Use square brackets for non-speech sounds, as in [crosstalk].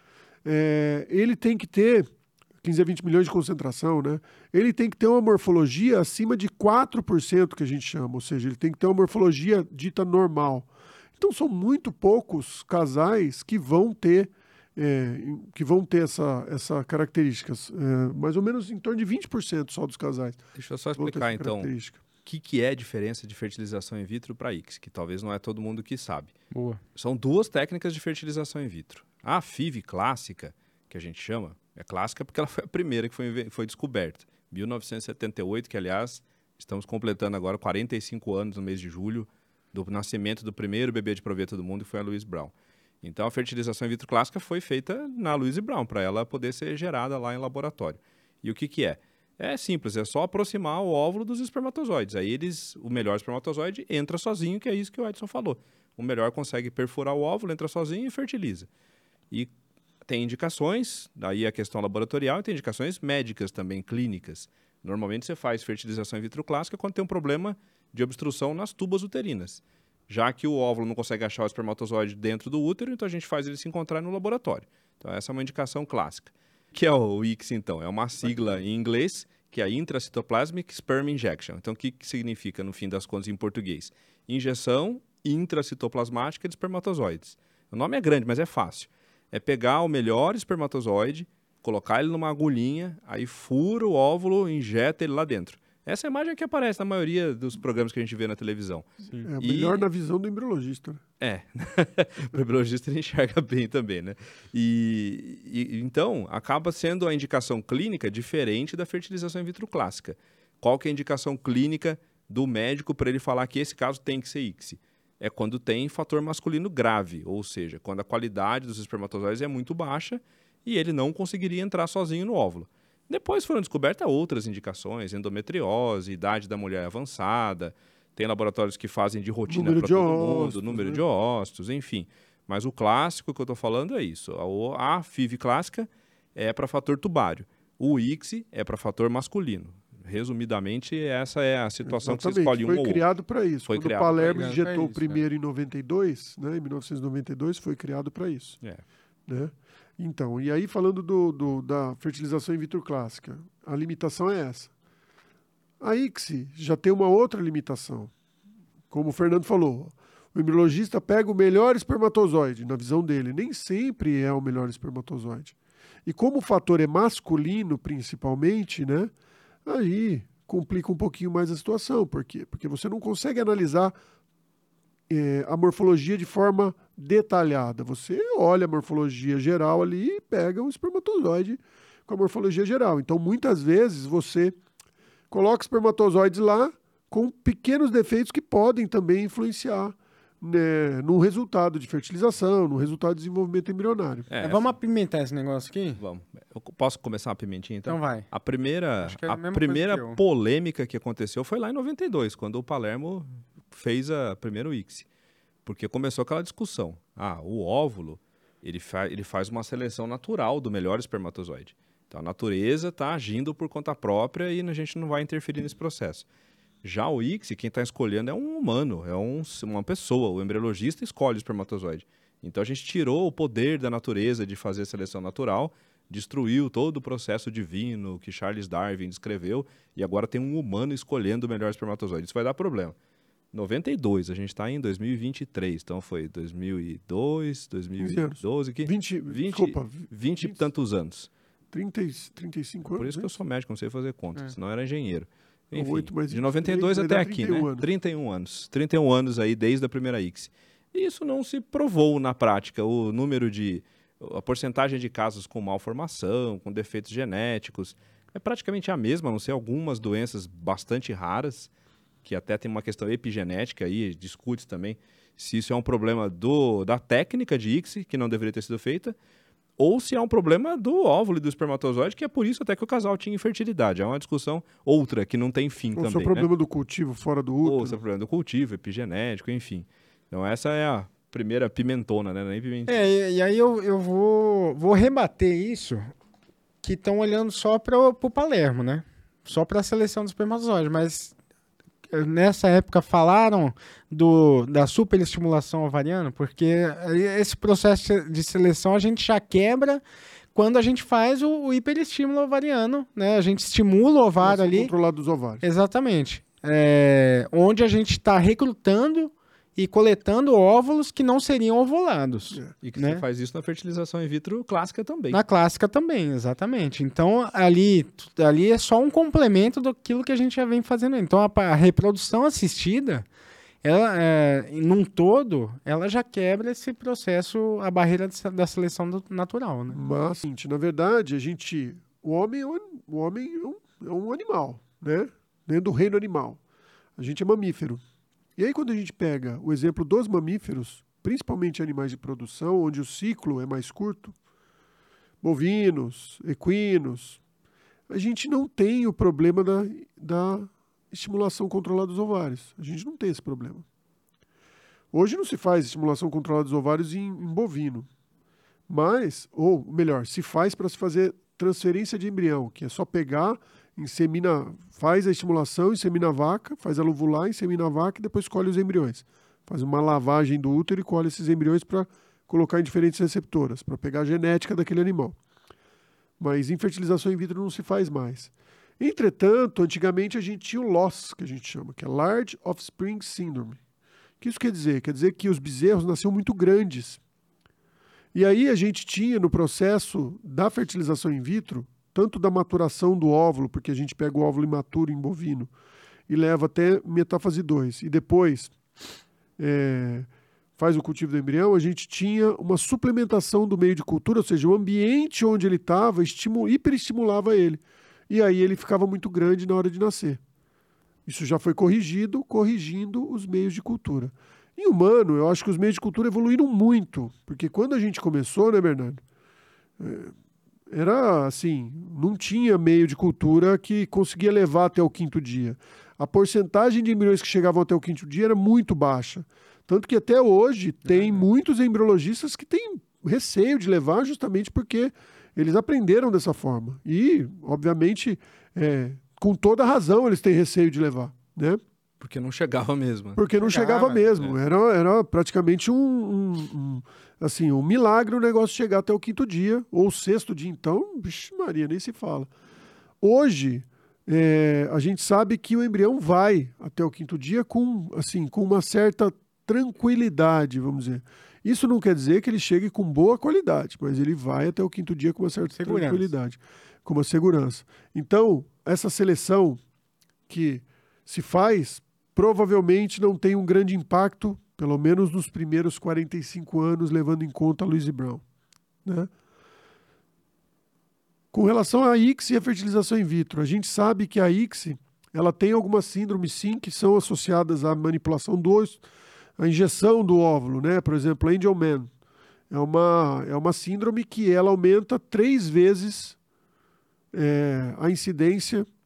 É, ele tem que ter 15 a 20 milhões de concentração, né? Ele tem que ter uma morfologia acima de 4%, que a gente chama, ou seja, ele tem que ter uma morfologia dita normal. Então são muito poucos casais que vão ter é, que vão ter essa, essa características. É, mais ou menos em torno de 20% só dos casais. Deixa eu só explicar então. Que, que é a diferença de fertilização in vitro para ICS, que talvez não é todo mundo que sabe. Boa. São duas técnicas de fertilização in vitro. A FIV clássica, que a gente chama, é clássica porque ela foi a primeira que foi, foi descoberta. 1978, que aliás estamos completando agora 45 anos no mês de julho do nascimento do primeiro bebê de proveta do mundo, que foi a Louise Brown. Então a fertilização in vitro clássica foi feita na Louise Brown, para ela poder ser gerada lá em laboratório. E o que, que é? É simples, é só aproximar o óvulo dos espermatozoides. Aí eles, o melhor espermatozoide entra sozinho, que é isso que o Edson falou. O melhor consegue perfurar o óvulo, entra sozinho e fertiliza. E tem indicações, daí a questão laboratorial, e tem indicações médicas também, clínicas. Normalmente você faz fertilização in vitro clássica quando tem um problema de obstrução nas tubas uterinas. Já que o óvulo não consegue achar o espermatozoide dentro do útero, então a gente faz ele se encontrar no laboratório. Então essa é uma indicação clássica. O que é o ICS, então? É uma sigla em inglês, que é Intracytoplasmic Sperm Injection. Então o que, que significa, no fim das contas, em português? Injeção intracitoplasmática de espermatozoides. O nome é grande, mas é fácil. É pegar o melhor espermatozoide, colocar ele numa agulhinha, aí fura o óvulo, injeta ele lá dentro. Essa é a imagem que aparece na maioria dos programas que a gente vê na televisão. É E- melhor na visão do embriologista. né? É, [laughs] o embriologista ele enxerga bem também, né? E, e- então acaba sendo a indicação clínica diferente da fertilização in vitro clássica. Qual que é a indicação clínica do médico para ele falar que esse caso tem que ser ICSI? É quando tem fator masculino grave, ou seja, quando a qualidade dos espermatozoides é muito baixa e ele não conseguiria entrar sozinho no óvulo. Depois foram descobertas outras indicações, endometriose, idade da mulher avançada, tem laboratórios que fazem de rotina para todo mundo, número né? de ócitos, enfim. Mas o clássico que eu estou falando é isso. A, a FIV clássica é para fator tubário. O ICSI é para fator masculino. Resumidamente, essa é a situação que você Exatamente, escolhe um foi ou outro. criado para isso. Foi Quando criado o Palermo injetou o isso, primeiro em 92, né, em 1992, foi criado para isso. É. né? Então, e aí falando do, do- da fertilização in vitro clássica, a limitação é essa. A ICSI já tem uma outra limitação. Como o Fernando falou, o embriologista pega o melhor espermatozoide, na visão dele, nem sempre é o melhor espermatozoide. E como o fator é masculino, principalmente, né? Aí complica um pouquinho mais a situação. Por quê? Porque você não consegue analisar eh, a morfologia de forma detalhada. Você olha a morfologia geral ali e pega um espermatozoide com a morfologia geral. Então, muitas vezes, você coloca espermatozoides lá com pequenos defeitos que podem também influenciar né, no resultado de fertilização, no resultado de desenvolvimento embrionário. É, Mas vamos apimentar esse negócio aqui? Vamos. Eu posso começar a pimentinha, então? Então vai. A primeira, é a a primeira que polêmica que aconteceu foi lá em 92, quando o Palermo fez a primeiro ICSI. Porque começou aquela discussão. Ah, o óvulo, ele, fa ele faz uma seleção natural do melhor espermatozoide. Então a natureza está agindo por conta própria e a gente não vai interferir nesse processo. Já o ICSI, quem está escolhendo é um humano, é um, uma pessoa. O embriologista escolhe o espermatozoide. Então a gente tirou o poder da natureza de fazer seleção natural, destruiu todo o processo divino que Charles Darwin descreveu e agora tem um humano escolhendo o melhor espermatozoide. Isso vai dar problema. 92, a gente está em 2023, então foi 2002, 2012, que 20, 20, desculpa, 20 e tantos anos. 30, e- 35 anos. Por isso que né? eu sou médico, não sei fazer conta, É. senão eu era engenheiro. Enfim, oito mais de 23 92 vai até aqui, 31 né? anos. 31 anos. 31 anos aí desde a primeira X. E isso não se provou na prática. O número de. a porcentagem de casos com malformação, com defeitos genéticos, é praticamente a mesma, a não ser algumas doenças bastante raras, que até tem uma questão epigenética aí, discute também se isso é um problema do, da técnica de ICSI, que não deveria ter sido feita, ou se é um problema do óvulo e do espermatozoide, que é por isso até que o casal tinha infertilidade. É uma discussão outra, que não tem fim Ou se é também, o né? problema do cultivo fora do Ou útero. se é problema do cultivo, epigenético, enfim. Então essa é a primeira pimentona, né? Nem pimentinha. É, e, aí eu, eu vou, vou rebater isso, que estão olhando só para o Palermo, né? Só para a seleção dos espermatozoides, mas nessa época falaram do, da superestimulação ovariana, porque esse processo de seleção a gente já quebra quando a gente faz o, o hiperestímulo ovariano, né? A gente estimula o ovário ali. controlados os ovários. Exatamente. É, onde a gente está recrutando e coletando óvulos que não seriam ovulados. É. E que né? você faz isso na fertilização in vitro clássica também. Na clássica também, exatamente. Então, ali, ali é só um complemento daquilo que a gente já vem fazendo. Então, a, a reprodução assistida, ela, é, num todo, ela já quebra esse processo, a barreira de da seleção do- natural, né? Mas, na verdade, a gente. O homem é um, o homem é um, é um animal, né? Dentro do reino animal. A gente é mamífero. E aí, quando a gente pega o exemplo dos mamíferos, principalmente animais de produção, onde o ciclo é mais curto, bovinos, equinos, a gente não tem o problema da, da estimulação controlada dos ovários. A gente não tem esse problema. Hoje não se faz estimulação controlada dos ovários em, em bovino. Mas, ou melhor, se faz para se fazer transferência de embrião, que é só pegar, insemina, faz a estimulação, insemina a vaca, faz ela ovular, insemina a vaca e depois colhe os embriões. Faz uma lavagem do útero e colhe esses embriões para colocar em diferentes receptoras, para pegar a genética daquele animal. Mas infertilização in vitro não se faz mais. Entretanto, antigamente a gente tinha o LOS, que a gente chama, que é Large Offspring Syndrome. O que isso quer dizer? Quer dizer que os bezerros nasciam muito grandes. E aí a gente tinha no processo da fertilização in vitro, tanto da maturação do óvulo, porque a gente pega o óvulo imaturo em bovino e leva até metáfase 2, e depois é, faz o cultivo do embrião, a gente tinha uma suplementação do meio de cultura, ou seja, o ambiente onde ele estava hiperestimulava ele. E aí ele ficava muito grande na hora de nascer. Isso já foi corrigido, corrigindo os meios de cultura. Em humano, eu acho que os meios de cultura evoluíram muito, porque quando a gente começou, né, Bernardo? É, era assim, não tinha meio de cultura que conseguia levar até o quinto dia. A porcentagem de embriões que chegavam até o quinto dia era muito baixa. Tanto que até hoje tem uhum. muitos embriologistas que têm receio de levar justamente porque eles aprenderam dessa forma. E, obviamente, é, com toda razão eles têm receio de levar, né? Porque não chegava mesmo. Porque não chegava, chegava mesmo. É. Era, era praticamente um, um, um, assim, um milagre o negócio chegar até o quinto dia, ou o sexto dia, então, bicho, Maria, nem se fala. Hoje, é, a gente sabe que o embrião vai até o quinto dia com, assim, com uma certa tranquilidade, vamos dizer. Isso não quer dizer que ele chegue com boa qualidade, mas ele vai até o quinto dia com uma certa segurança. tranquilidade, com uma segurança. Então, essa seleção que se faz provavelmente não tem um grande impacto, pelo menos nos primeiros 45 anos, levando em conta a Louise Brown. Né? Com relação à ICSI e a fertilização in vitro, a gente sabe que a ICSI ela tem algumas síndromes sim que são associadas à manipulação do a injeção do óvulo, né? Por exemplo, Angelman é uma é uma síndrome que ela aumenta três vezes é, a incidência